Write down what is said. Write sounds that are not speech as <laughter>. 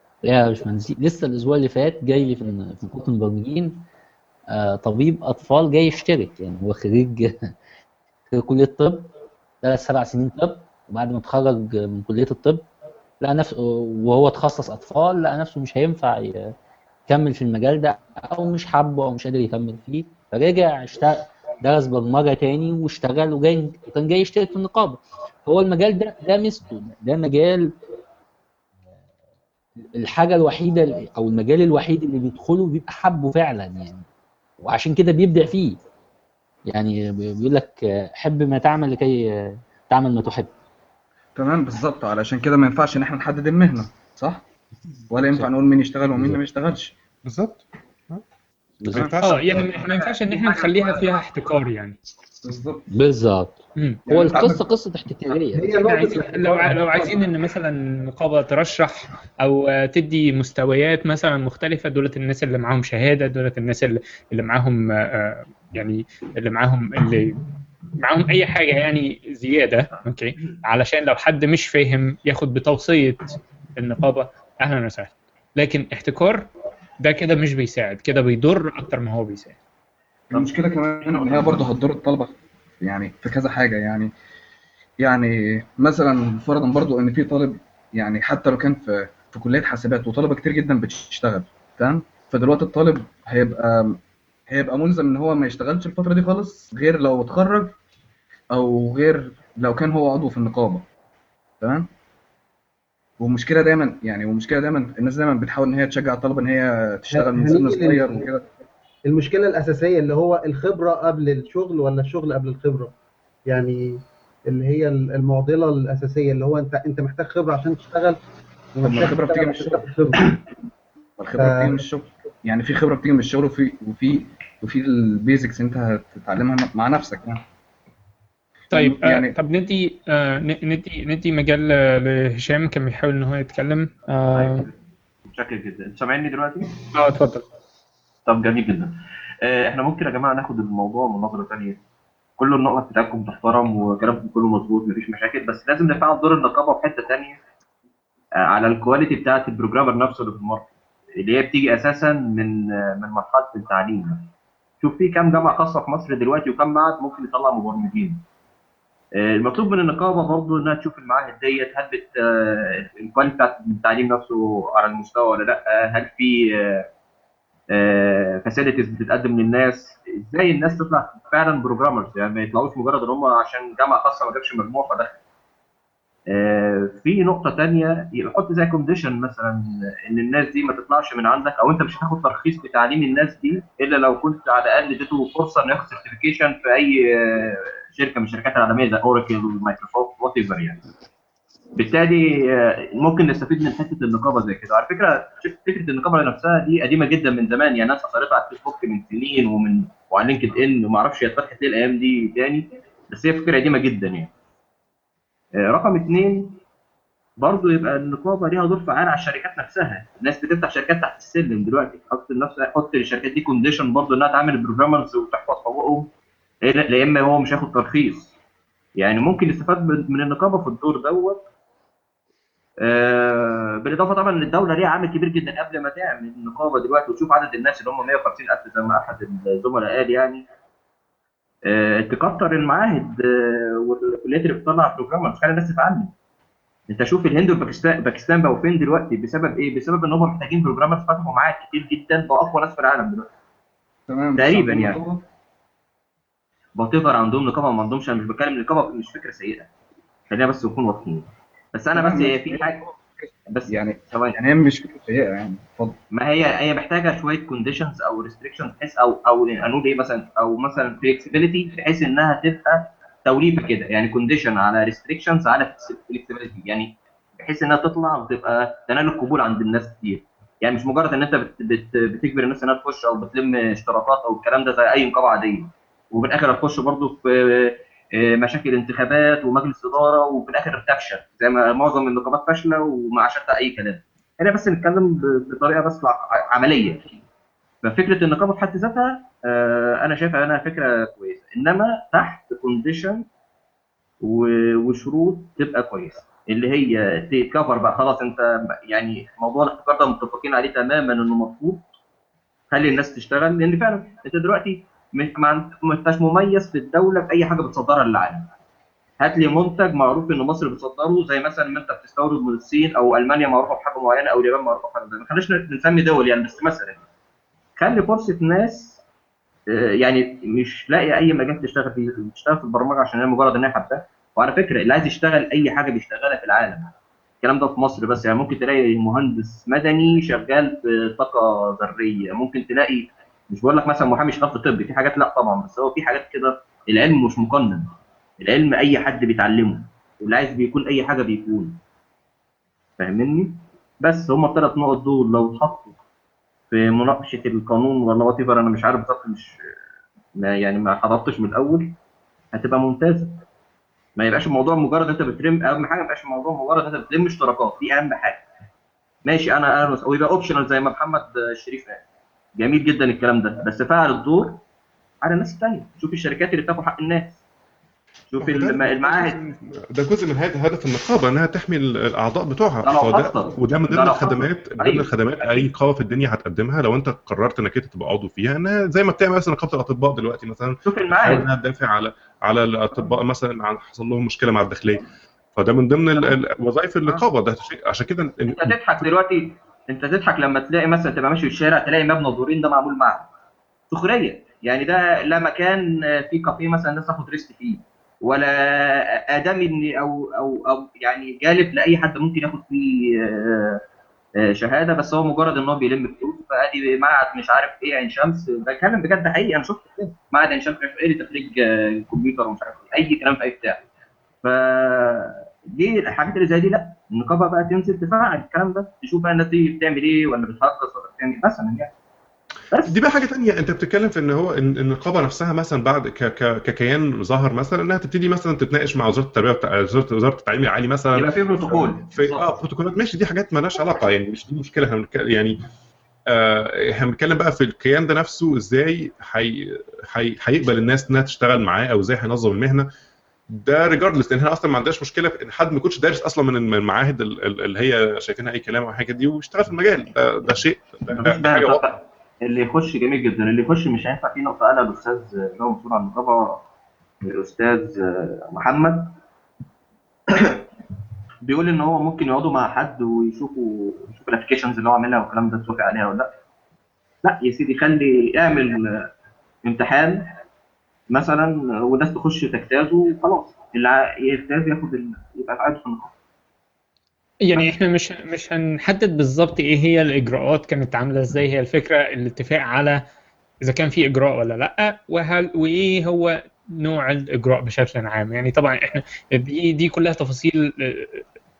يا باشمهندس لسه الأسبوع اللي فات جاي لي في في المبرمجين آه، طبيب أطفال جاي يشترك. يعني هو خريج <laughs> كلية طب درس سبع سنين طب وبعد ما اتخرج من كلية الطب لقى نفسه وهو تخصص أطفال لقى نفسه مش هينفع يكمل في المجال ده أو مش حابه أو مش قادر يكمل فيه. فرجع اشتغل درس برمجة تاني واشتغل وجاي وكان جاي يشترك في النقابة. هو المجال ده ده ميزته ده مجال الحاجة الوحيدة أو المجال الوحيد اللي بيدخله بيبقى حبه فعلا يعني. وعشان كده بيبدع فيه. يعني بي- بيقول لك حب ما تعمل لكي تعمل ما تحب. تمام؟ بالظبط. علشان كده ما ينفعش إن إحنا نحدد المهنة صح؟ ولا ينفع نقول مين يشتغل ومين ما يشتغلش. بالظبط. آه يعني ما ينفعش إن إحنا نخليها فيها احتكار يعني. بالظبط. بالظبط. هو يعني القصة قصة احتكارية. عايزين لو ع- لو عايزين إن مثلا النقابه ترشح أو تدي مستويات مثلا مختلفة دولت الناس اللي معاهم شهادة دولت الناس اللي اللي معاهم آه، آه، يعني اللي معاهم اللي معاهم أي حاجة يعني زيادة أوكي؟ علشان لو حد مش فاهم ياخد بتوصية النقابة أهلا وسهلا. لكن احتكار ده كده مش بيساعد كده بيضر أكتر ما هو بيساعد. المشكلة كمان إن هي برضه هتضر الطلبة يعني في كذا حاجة. يعني يعني مثلا فرضا برضه إن في طالب يعني حتى لو كان في في كلية حاسبات وطلبة كتير جدا بتشتغل تمام؟ فدلوقتي الطالب هيبقى هيبقى ملزم إن هو ما يشتغلش الفترة دي خالص غير لو اتخرج أو غير لو كان هو عضو في النقابة. تمام؟ والمشكلة دايما يعني والمشكلة دايما الناس دايما بتحاول إن هي تشجع الطلبه إن هي تشتغل من سن صغير وكده. المشكلة الأساسية اللي هو الخبرة قبل الشغل ولا الشغل قبل الخبرة؟ يعني اللي هي المعضلة الأساسية اللي هو انت أنت محتاج خبرة عشان تشتغل طب ما الخبرة بتيجي من خبرة. الخبرة بتيجي من الشغل. يعني في خبرة بتيجي من الشغل وفي وفي وفي البيزكس انت هتتعلمها مع نفسك يعني. طيب آه يعني- طب ندي آه ن- ندي ندي مجال آه، لهشام كان بيحاول إن هو يتكلم. آه متشكر جدا انت سامعني دلوقتي؟ آه، اتفضل. طب جميل جدا. آه، إحنا ممكن يا جماعة ناخد الموضوع من نظرة ثانية كل النقط بتاعتكم تحترم وكلامكم كله مظبوط مفيش مشاكل بس لازم نفعل دور النقابة في حتة ثانية على الكواليتي بتاعت البروجرامر نفسه اللي في الماركت اللي هي بتيجي أساسا من آه، من مرحلة التعليم. شوف في كام جامعة خاصة في مصر دلوقتي وكم معهد ممكن يطلع مبرمجين. آه، المطلوب من النقابة برضه إنها تشوف المعاهد ديت هل بت آه، الكواليتي بتاعت التعليم نفسه على المستوى ولا لأ؟ هل في فاسيلتيز بتتقدم للناس؟ إزاي الناس تطلع فعلا بروجرامرز يعني ما يطلعوش مجرد إن هم عشان جامعة خاصة ما جابش مجموع فدخل. آه، في نقطة تانية يحط زي كونديشن مثلا إن الناس دي ما تطلعش من عندك أو أنت مش هتاخد ترخيص بتعليم الناس دي إلا لو كنت على الأقل اديته فرصة إنه ياخد سيرتيفيكيشن في أي آه، شركة من الشركات العالمية زي أوراكل ومايكروسوفت وات ايفر يعني. بالتالي آه، ممكن نستفيد من حتة النقابة زي كده، على فكرة فكرة النقابة نفسها دي قديمة جدا من زمان يعني ناس أثرتها على الفيسبوك من سنين ومن وعلى لينكد إن وما أعرفش هي اتفتحت ليه الأيام دي تاني بس هي فكرة قديمة جدا يعني. آه، رقم اثنين برضه يبقى النقابة ليها دور فعال على الشركات نفسها، الناس بتفتح شركات تحت السلم دلوقتي، حط لنفسها حط للشركات دي كونديشن برضه إنها تعمل بروجرامرز وتحفظ حقوقهم لا إما هو مش هياخد ترخيص. يعني ممكن يستفاد من النقابة في الدور دوت. آه بالإضافة طبعا إن الدولة ليها عامل كبير جدا قبل ما تعمل النقابة دلوقتي وتشوف عدد الناس اللي هم 150000 زي ما أحد الزملاء قال يعني. آه، تكتر المعاهد آه، والكليات اللي بتطلع بروجرامرز خلي الناس تتعلم. انت شوف الهند والباكستان باكستان بقوا فين دلوقتي؟ بسبب إيه؟ بسبب إن هم محتاجين بروجرامرز فتحوا معاهد كتير جدا بقوا أقوى ناس في العالم دلوقتي. تمام. تقريباً يعني. ايفر عندهم نقابة ما عندهمش أنا مش بتكلم النقابه مش فكرة سيئة. خلينا بس نكون واضحين. بس أنا بس في حاجة بس يعني ثواني. يعني هي مش فكرة سيئة يعني. اتفضل. ما هي هي محتاجة شوية كونديشنز أو ريستريكشنز بحيث أو أو نقول إيه مثلا أو مثلا فليكسبيليتي بحيث إنها تبقى توليفة كده. يعني كونديشن على ريستريكشنز على فليكسبيليتي يعني بحيث إنها تطلع وتبقى تنال القبول عند الناس كتير. يعني مش مجرد إن أنت بت بت بتجبر الناس إنها تخش أو بتلم اشتراكات أو الكلام ده زي أي نقابه عادية. وفي الآخر هتخش برضه في مشاكل انتخابات ومجلس إدارة وفي الآخر تفشل زي ما معظم النقابات فاشلة ومع شتى أي كلام. هنا بس نتكلم بطريقة بس عملية. ففكرة النقابة في حد ذاتها آه، أنا شايفها إنها فكرة كويسة. إنما تحت كونديشن وشروط تبقى كويسة. اللي هي تكفر بقى خلاص أنت يعني موضوع الاحتكار ده متفقين عليه تماما إنه مرفوض خلي الناس تشتغل لأن فعلا أنت دلوقتي مش ما انتش مميز في الدولة في أي حاجة بتصدرها للعالم. هات لي منتج معروف إن مصر بتصدره زي مثلا ما أنت بتستورد من الصين أو ألمانيا معروفة بحاجة معينة أو اليابان معروفة بحاجة معينة. ما خليناش نسمي دول يعني بس مثلا. خلي فرصة ناس آه، يعني مش لاقي أي مجال تشتغل فيه تشتغل في البرمجة عشان هي مجرد إن هي وعلى فكرة اللي عايز يشتغل أي حاجة بيشتغلها في العالم. الكلام ده في مصر بس. يعني ممكن تلاقي مهندس مدني شغال في طاقة ذرية. ممكن تلاقي مش بقول لك مثلا محامي شغال في طب في حاجات لا طبعا بس هو في حاجات كده العلم مش مقنن. العلم أي حد بيتعلمه واللي عايز بيكون أي حاجة بيكون. فاهمني؟ بس هما الثلاث نقط دول لو اتحطوا في مناقشة القانون ولا وات أنا مش عارف بالظبط مش ما يعني ما حضرتش من الأول. هتبقى ممتازة. ما يبقاش الموضوع مجرد أنت بترم أهم حاجة ما يبقاش الموضوع مجرد أنت بتلم اشتراكات دي أهم حاجة. ماشي أنا أنا أو يبقى اوبشنال زي ما محمد الشريف قال. جميل جدا الكلام ده. بس فعل الدور على الناس الثانية شوف الشركات اللي بتاخد حق الناس. شوف المعاهد. ده جزء من هذا هدف النقابة إنها تحمي ال- الأعضاء بتوعها. ده. وده من ضمن. الخدمات من ضمن أيوة. الخدمات أي نقابه في الدنيا هتقدمها لو أنت قررت إنك أنت تبقى عضو فيها. انها زي ما بتعمل مثلا نقابة الأطباء دلوقتي مثلا. شوف المعاهد. إنها تدافع على على الأطباء مثلا عن حصل لهم مشكلة مع الداخلية. فده من ضمن وظائف النقابة. ده شيء عشان كده أنت تضحك دلوقتي. انت تضحك لما تلاقي مثلا تبقى ماشي في الشارع تلاقي مبنى دورين ده معمول معهد سخرية. يعني ده لا مكان فيه كافيه مثلا الناس تاخد ريست فيه. ولا ادمي أو أو أو يعني جالب لأي حد ممكن ياخد فيه آه، آه، شهادة بس هو مجرد إن هو بيلم فلوس. فأدي معهد مش عارف إيه عين شمس. بتكلم بجد حقيقي أنا شفت كده. معهد عين شمس مش عارف إيه لتخريج كمبيوتر ومش عارف إيه. أي كلام في أي بتاع. ف دي الحاجات اللي زي دي؟ لا النقابة بقى تنزل تفعل الكلام ده تشوف بقى الناس دي بتعمل إيه ولا بتهجص ولا بتعمل إيه مثلا يعني. بس. دي بقى حاجة تانية. أنت بتتكلم في إن هو النقابة نفسها مثلا بعد ك ك ككيان ظهر مثلا إنها تبتدي مثلا تتناقش مع وزارة التربية وزارة وزارة التعليم العالي مثلا. يبقى في بروتوكول. في آه بروتوكولات. ماشي دي حاجات مالهاش علاقة يعني مش دي مشكلة. إحنا يعني آه، إحنا بنتكلم بقى في الكيان ده نفسه إزاي هي- هي- هيقبل الناس إنها تشتغل معاه أو إزاي هينظم المهنة. ده ريجاردلس لأن إحنا أصلا ما عندناش مشكلة في إن حد ما يكونش دارس أصلا من المعاهد ال- ال- اللي هي شايفينها أي كلام أو حاجة دي ويشتغل في المجال. ده, ده شيء ده, ده حاجة واضحه اللي يخش جميل جدا. اللي يخش مش هينفع في نقطة قالها الأستاذ اللي هو مسؤول عن النقابه الأستاذ محمد. <coughs> بيقول إن هو ممكن يقعدوا مع حد ويشوفوا يشوفوا الابلكيشنز اللي هو عاملها والكلام ده توافق عليها ولا لأ. لأ يا سيدي خلي اعمل امتحان مثلا والناس تخش تجتازه وخلاص. اللي يجتاز ياخد. يبقى قاعد في النقابه يعني إحنا مش مش هنحدد بالظبط إيه هي الإجراءات كانت عاملة إزاي. هي الفكرة الاتفاق على إذا كان في إجراء ولا لأ وهل وإيه هو نوع الإجراء بشكل عام. يعني طبعا إحنا دي دي كلها تفاصيل